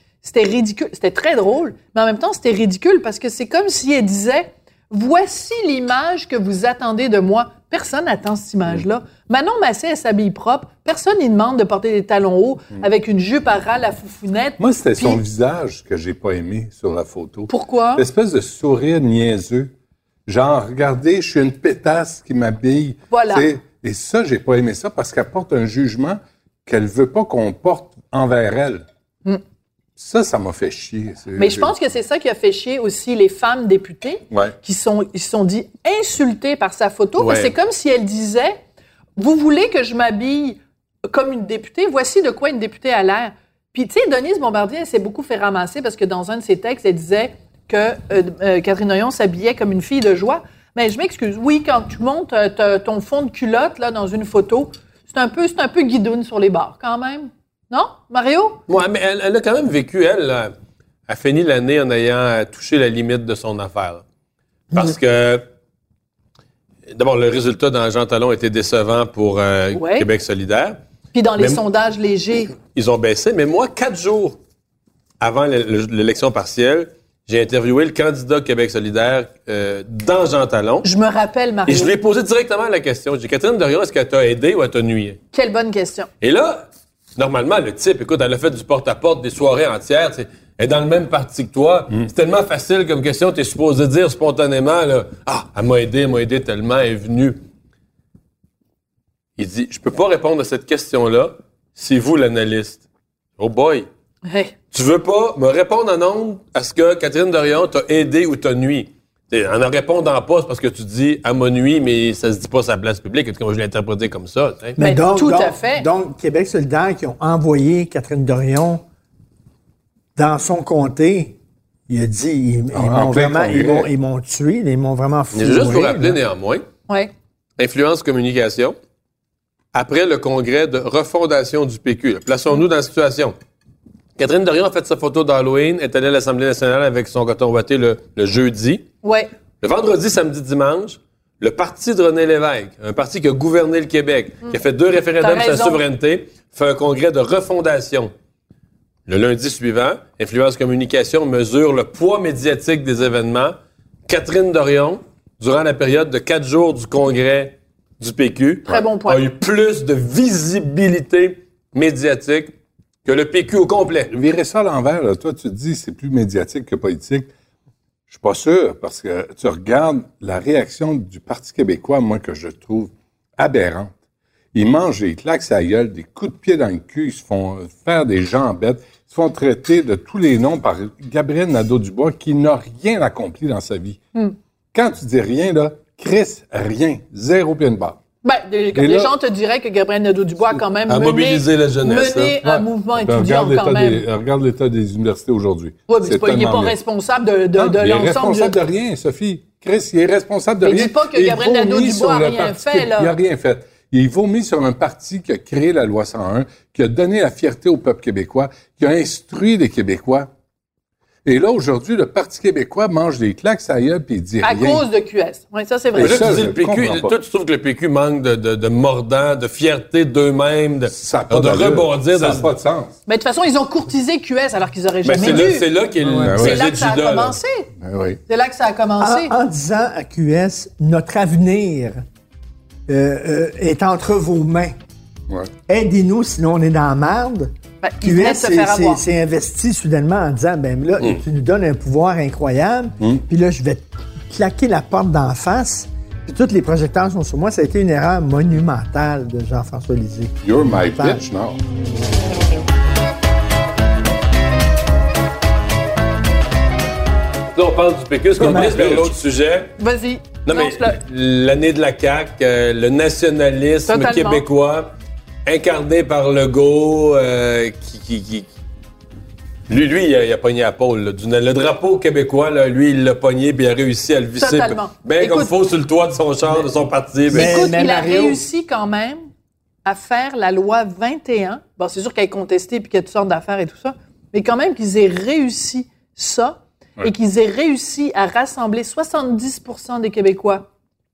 c'était ridicule. C'était très drôle, mais en même temps, c'était ridicule parce que c'est comme si elle disait Voici l'image que vous attendez de moi. Personne n'attend cette image-là. Manon Massé, elle s'habille propre. Personne n'y demande de porter des talons hauts avec une jupe à ras, la foufounette. Moi, c'était son Puis- visage que j'ai pas aimé sur la photo. Pourquoi? L'espèce de sourire niaiseux. Genre, regardez, je suis une pétasse qui m'habille. Voilà. Tu sais, Et ça, j'ai pas aimé ça parce qu'elle porte un jugement qu'elle veut pas qu'on porte envers elle. Ça, ça m'a fait chier. C'est- Hmm. Mais je pense que c'est ça qui a fait chier aussi les femmes députées Ouais. qui sont, ils se sont dit insultées par sa photo. Ouais. parce que C'est comme si elle disait Vous voulez que je m'habille comme une députée Voici de quoi une députée a l'air. Puis, tu sais, Denise Bombardier, elle s'est beaucoup fait ramasser parce que dans un de ses textes, elle disait que euh, euh, Catherine Noyon s'habillait comme une fille de joie. Mais je m'excuse. Oui, quand tu montes euh, ta- ton fond de culotte là, dans une photo, c'est un peu, c'est un peu guidoune sur les bords quand même. Non, Mario? Ouais, mais elle, elle a quand même vécu, elle, là. a fini l'année en ayant euh, touché la limite de son affaire. là. Parce que, d'abord, le résultat dans Jean Talon était décevant pour euh, Ouais. Québec solidaire. Puis dans les Mais- sondages légers. Ils ont baissé, mais moi, quatre jours avant l'é- le- l'élection partielle, j'ai interviewé le candidat Québec solidaire euh, dans Jean Talon. Je me rappelle, Mario. Et je lui ai posé directement la question. J'ai dit, Catherine Dorion, est-ce qu'elle t'a aidé ou elle t'a nuit? Quelle bonne question. Et là, normalement, le type, écoute, elle a fait du porte-à-porte des soirées entières, tu sais, elle est dans le même parti que toi. C'est tellement facile comme question, t'es supposé dire spontanément, là, ah, elle m'a aidé, elle m'a aidé tellement, elle est venue. Il dit, je peux pas répondre à cette question-là, c'est vous l'analyste. Oh boy! Hey. Tu veux pas me répondre en nombre à ce que Catherine Dorion t'a aidé ou t'a nuit? T'sais, En en répondant pas, c'est parce que tu dis à mon nuit, mais ça se dit pas sur la place publique. En tout cas, moi, je l'ai interprété comme ça. tu sais. Ben, tout à fait. Donc, Québec solidaire qui ont envoyé Catherine Dorion dans son comté, il a dit, ils, ils En m'ont plein vraiment, ils congrès. m'ont, ils m'ont tué, ils m'ont vraiment fou. Mais juste vous rappeler néanmoins, Ouais. Influence Communication, après le congrès de refondation du PQ, là, plaçons-nous dans la situation. Catherine Dorion a fait sa photo d'Halloween, est allée à l'Assemblée nationale avec son coton ouaté le, le jeudi. Ouais. Le vendredi, samedi, dimanche, le parti de René Lévesque, un parti qui a gouverné le Québec, qui a fait deux référendums T'as sur la raison. souveraineté, fait un congrès de refondation. Le lundi suivant, Influence Communication mesure le poids médiatique des événements. Catherine Dorion, durant la période de quatre jours du congrès du PQ, Très bon point. a eu plus de visibilité médiatique que le PQ au complet. Virer ça à l'envers, là. toi, tu te dis c'est plus médiatique que politique. Je suis pas sûr, parce que tu regardes la réaction du Parti québécois, moi, que je trouve aberrante. Ils mangent des claques à la gueule, des coups de pied dans le cul, ils se font faire des jambettes, ils se font traiter de tous les noms par Gabriel Nadeau-Dubois, qui n'a rien accompli dans sa vie. Hmm. Quand tu dis rien, là, Chris, rien, zéro pied de barre. Ben, des- les Et là- gens te diraient que Gabriel Nadeau-Dubois a quand même À mené, mobiliser la jeunesse, mené Ouais. un mouvement Ben, étudiant regarde quand l'état même. des- regarde l'état des universités aujourd'hui. Ouais, mais c'est pas- il n'est tellement pas mieux. responsable de, de, Non, de Ah, il est l'ensemble. responsable du- de rien, Sophie. Chris, il est responsable de Mais rien. dis pas que Il Gabriel vomit Nadeau-Dubois sur a le rien parti fait, qui- là. Il a rien fait. Il vomit sur un parti qui a créé la loi 101, qui a donné la fierté au peuple québécois, qui a instruit les Québécois. Et là, aujourd'hui, le Parti québécois mange des claques, ça y est, puis il dit À rien. cause de QS. Oui, ça, c'est vrai. Mais là, ça, tu dis je le PQ, comprends pas. toi, tu trouves que le PQ manque de, de, de mordant, de fierté d'eux-mêmes, de, Ça n'a pas Ah, de d'allure. rebondir. Ça de- n'a pas de sens. Mais de toute façon, ils ont courtisé QS alors qu'ils auraient Mais jamais Ben, c'est dû. là, c'est là qu'il Ouais. c'est C'est là le que ça a judas, là. commencé. Ben oui. C'est là que ça a commencé. En, en disant à QS, notre avenir euh, euh, est entre vos mains. Ouais. Aidez-nous, sinon on est dans la merde. Ben, ils venaient QS de se faire avoir. s'est investi soudainement en disant, ben là, Hmm. tu nous donnes un pouvoir incroyable, puis là, je vais te claquer la porte d'en face, puis tous les projecteurs sont sur moi. Ça a été une erreur monumentale de Jean-François Lisée. You're my Monumentale. bitch now. Là, on parle du PQ, ce qu'on glisse vers mais- l'autre sujet. Vas-y. Non, mais lance-le. l'année de la CAQ, euh, le nationalisme Totalement. québécois, incarné par Legault, euh, qui, qui, qui- Lui, lui, il a, il a pogné à Paul. là, du- le drapeau québécois, là, lui, il l'a pogné puis il a réussi à le visser. Totalement. Ben comme Écoute- faut sur le toit de son char, de son parti. ben- Mais- Écoute, mais il a Mario- réussi quand même à faire la loi 21. Bon, c'est sûr qu'elle est contestée puis qu'il y a toutes sortes d'affaires et tout ça, mais quand même qu'ils aient réussi ça et qu'ils aient réussi à rassembler 70 des Québécois